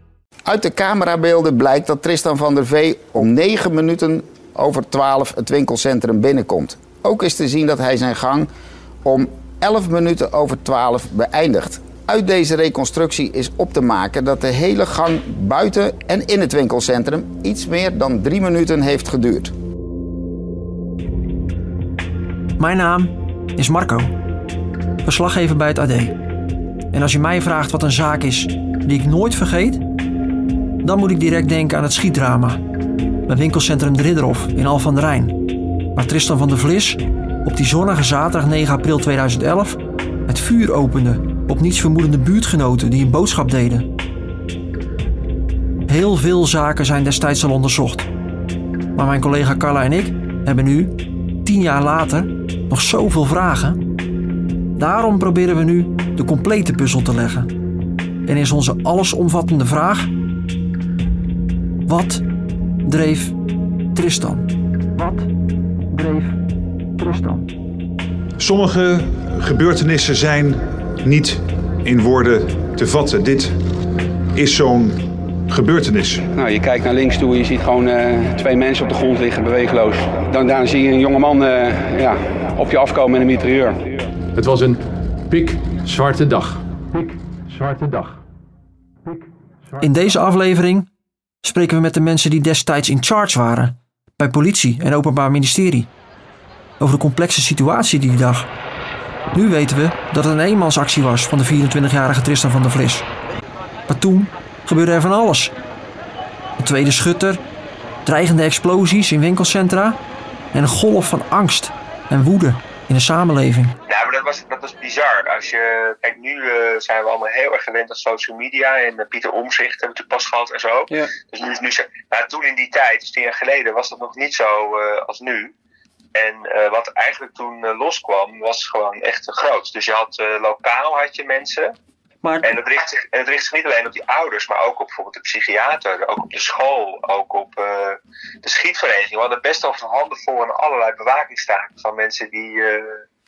Uit de camerabeelden blijkt dat Tristan van der Vee om 9 minuten over 12 het winkelcentrum binnenkomt. Ook is te zien dat hij zijn gang om 11 minuten over 12 beëindigt. Uit deze reconstructie is op te maken dat de hele gang buiten en in het winkelcentrum iets meer dan 3 minuten heeft geduurd. Mijn naam is Marco, verslaggever bij het AD. En als je mij vraagt wat een zaak is die ik nooit vergeet, dan moet ik direct denken aan het schietdrama bij winkelcentrum De Ridderhof in Al van der Rijn, waar Tristan van der Vlis op die zonnige zaterdag 9 april 2011 het vuur opende op nietsvermoedende buurtgenoten die een boodschap deden. Heel veel zaken zijn destijds al onderzocht. Maar mijn collega Carla en ik hebben nu, tien jaar later, nog zoveel vragen. Daarom proberen we nu de complete puzzel te leggen. En is onze allesomvattende vraag: wat dreef Tristan? Wat dreef Tristan? Sommige gebeurtenissen zijn niet in woorden te vatten. Dit is zo'n gebeurtenis. Nou, je kijkt naar links toe en je ziet gewoon uh, twee mensen op de grond liggen, beweegloos. Dan, daarna zie je een jonge man uh, ja, op je afkomen met een mitrailleur. Het was een pikzwarte dag. Pikzwarte dag. In deze aflevering spreken we met de mensen die destijds in charge waren bij politie en openbaar ministerie. Over de complexe situatie die dag. Nu weten we dat het een eenmansactie was van de 24-jarige Tristan van der Vlis. Maar toen gebeurde er van alles. Een tweede schutter, dreigende explosies in winkelcentra en een golf van angst en woede in de samenleving. Ja, maar dat was, dat was bizar. Als je, kijk, nu uh, zijn we allemaal heel erg gewend aan social media. En uh, Pieter Omzicht hebben we natuurlijk pas gehad en zo. Ja. Dus nu, nu, maar toen in die tijd, dus tien jaar geleden, was dat nog niet zo uh, als nu. En uh, wat eigenlijk toen uh, loskwam, was gewoon echt groot. Dus je had uh, lokaal had je mensen. Maar... En het richt, zich, het richt zich niet alleen op die ouders, maar ook op bijvoorbeeld de psychiater, ook op de school, ook op de schietvereniging. We hadden best wel handen vol en allerlei bewakingstaken van mensen die,